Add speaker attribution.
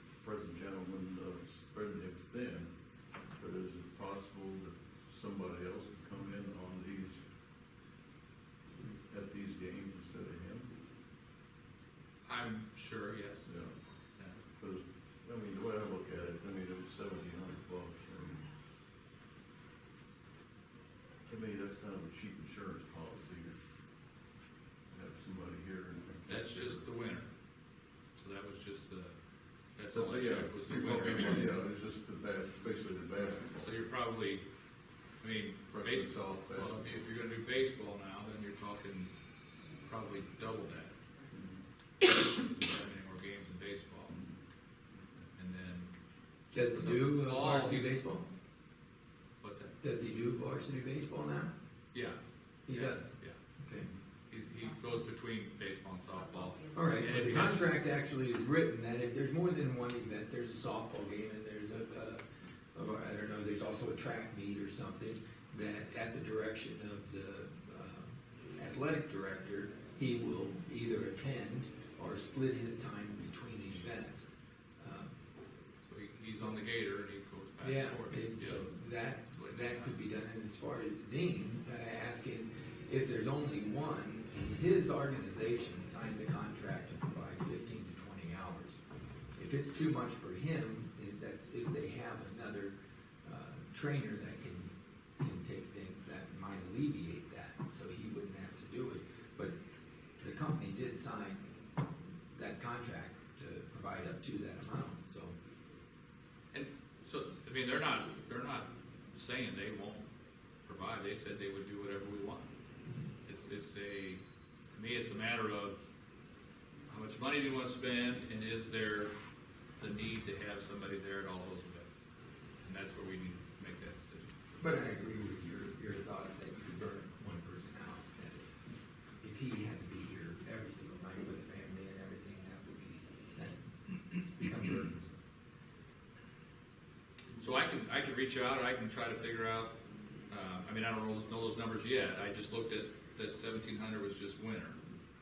Speaker 1: present gentleman, uh, spreading him thin, but is it possible that somebody else could come in on these, at these games instead of him?
Speaker 2: I'm sure, yes.
Speaker 1: Yeah.
Speaker 2: Yeah.
Speaker 1: Because, I mean, the way I look at it, I mean, it was seventeen hundred bucks, and to me, that's kind of a cheap insurance policy, to have somebody here and.
Speaker 2: That's just the winner. So that was just the, that's
Speaker 1: So,
Speaker 2: all I
Speaker 1: yeah,
Speaker 2: checked was the
Speaker 1: you're talking about,
Speaker 2: winner.
Speaker 1: Yeah, it's just the bas, basically the
Speaker 2: So
Speaker 1: basketball.
Speaker 2: you're probably, I mean,
Speaker 1: Freshman
Speaker 2: baseball,
Speaker 1: softball.
Speaker 2: if you're gonna do baseball now, then you're talking probably double that. Many more games in baseball. And then,
Speaker 3: Does he do uh, varsity baseball?
Speaker 2: what's that?
Speaker 3: Does he do varsity baseball now?
Speaker 2: Yeah.
Speaker 3: He
Speaker 2: yeah,
Speaker 3: does,
Speaker 2: Yeah.
Speaker 3: okay.
Speaker 2: He, he goes between baseball and softball.
Speaker 3: All right,
Speaker 2: And
Speaker 3: but the
Speaker 2: it has-
Speaker 3: contract actually is written that if there's more than one event, there's a softball game and there's a, a, a I don't know, there's also a track meet or something, that at the direction of the uh, athletic director, he will either attend or split his time between the events. Um,
Speaker 2: So he, he's on the gator and he goes back
Speaker 3: Yeah,
Speaker 2: and forth.
Speaker 3: and so that, that could be done, and as far as Dean, uh, asking if there's only one, his organization signed the contract to provide fifteen to twenty hours. If it's too much for him, if that's, if they have another, uh, trainer that can, can take things, that might alleviate that, so he wouldn't have to do it. But the company did sign that contract to provide up to that amount, so,
Speaker 2: And so, I mean, they're not, they're not saying they won't provide, they said they would do whatever we want. It's, it's a, to me, it's a matter of how much money do you want to spend and is there the need to have somebody there at all those events? And that's where we need to make that decision.
Speaker 3: But I agree with your, your thoughts that you could burn one person out, that if he had to be here every single night with the family and everything, that would be, that becomes burdensome.
Speaker 2: So I can, I can reach out, I can try to figure out, uh, I mean, I don't know, know those numbers yet, I just looked at, that seventeen hundred was just winter,